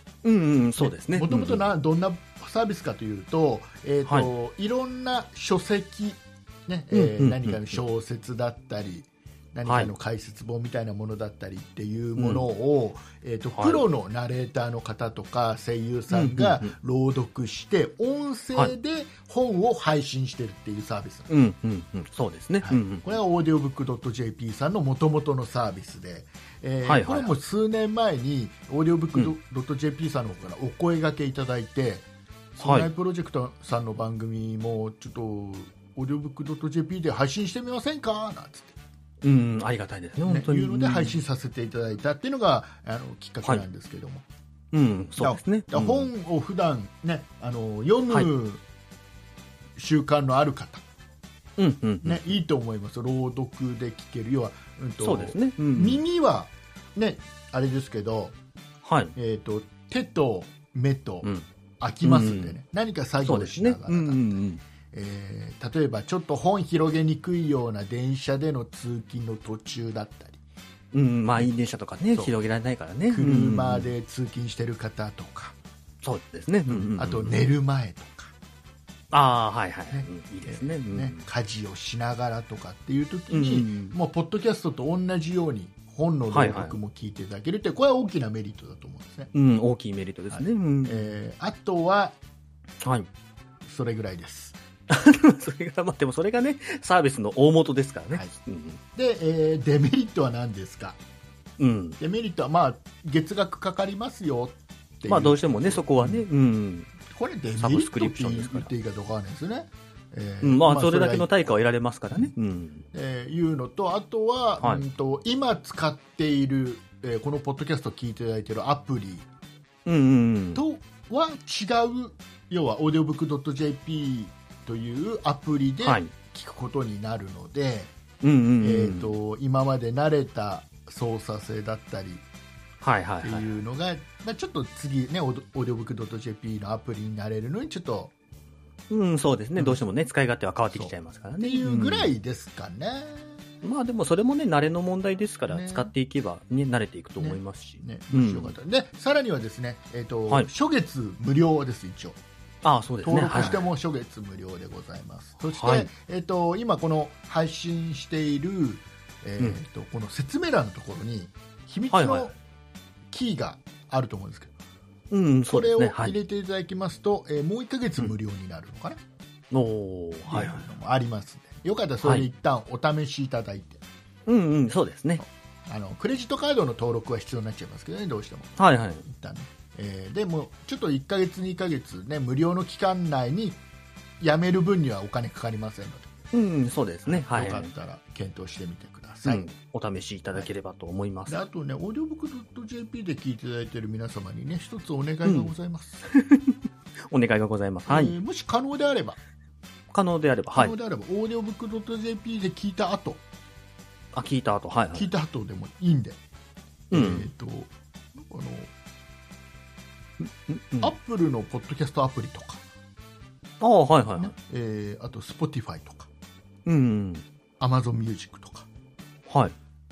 うんうん、そうですね。もともとうんうんなどんなサービスかというと,、えーとい、ろんな書籍、ねえーうんうん何かの小説だったり何かの解説本みたいなものだったりっていうものを、えー、とはいプロのナレーターの方とか声優さんうがんうん朗読して音声で本を配信してるっていうサービス、うんうんうん、そうですね。はいうんうんこれはオーディオブックドット JP さんのもともとのサービスで、えーはいはいはいこれも数年前にオーディオブックドット JP さんの方からお声掛けいただいて、そはいナイプロジェクトさんの番組もちょっとオーディオブックドット JP で配信してみませんかなんつっうんうん、ありがたいですね、本て、当ね、に。いうので配信させていただいたっていうのがあのきっかけなんですけども、うん、そうですね。だからうん本を普段ねあの読はいむ習慣のある方、うんうんうん。ねいいと思います朗読で聞ける要は、うんとそうですね。うんうん耳はねあれですけど、はい。えー、と手と目とうん開きますんでね、何か作そう業でですしなねが。らだったり、うんうんうん。えー例えばちょっと本広げにくいような電車での通勤の途中だったりうん、満員電車とかね、そう広げられないからね。車うんうん。で通勤してる方とか、そうですね。うんうんうんあと寝。る前とか、ああ、はいはいね。うんいいですね。うんね、家事をしながらとかっていう時うんうに、んもうポッドキャストと同じように本の朗読も聞いていただけるって、これは大きなメリットだと思うんですね、うん、大きいメリットですね。うんえーあとははい。 それぐらいですそれが、まあでもそれがね、サービスの大元ですからね。はいうんで、えーデメリットは何ですかうん。うんデメリットはまあ月額かかりますよっていうまあどうしてもね、そこはね、うん。これデメリサブスックトリっプてションですか言らっていいかどうかわかんないですよね、えーうんまあそれだはけの対価を得られますからね。うん。えーいうのとあとは、はいうんと今使っている、えーこのポッドキャストを聞いていただいているアプリうんうんうん。とは違う要はオーディオブックドット JP というアプリではい聞。くことになるので、うんうんうん。えー、と今まで慣れた操作性だったりはいはっいてはい。いうのが、まあ、ちょっと次ね、オーディオブックドット JP のアプリになれるのに、ちょっとうん、そうですね。うんどうしてもね、使い勝手は変わってきちゃいますからっね。ていうぐらいですかね。うん。まあでもそれもね、慣れの問題ですから、ね使っていけばね、慣れていくと思いますし。ね、うんもしよかったらでさらにはですね、えーとはい初月無料です、一応、ああ、そうですね。登録してはいも初月無料でございます、そして、はいえー、と今、この配信している、えーとこの説明欄のところに、秘密はいはのいキーがあると思うんですけど、うん、そそうでれすをね。は入い。れていただきますと、えーもう1ヶ月無料になるのかな。おーはいはい。っていうのもありますんでよかったらそれで一旦お試しいただいて、うんうん、そうですね。あのクレジットカードの登録は必要になっちゃいますけどねどうしてもはいはい。一旦ね、えーでもちょっと1ヶ月2ヶ月ね無料の期間内にやめる分にはお金かかりませんのうん、そうですね。で、はいよはかいっ。たら検討してみてくだうさい、ん、お試しいただければと思いますで。あとね、オーディオブックドット JP で聞いていただいている皆様にね、一つお願いがございます。お願いがございます。はえい。ーもし可能であれば、可能であれば、は可い能。であれば、オーディオブックドット JP で聞いた後、あ、聞いた後、はいは聞いい。た後でもいいんで、うんえっ、と、あの、うんうんアッあプルのポッドキャストアプリとか、あ、はいはいはねい。えーあと Spotify とかうん。 Amazon Music とかはい。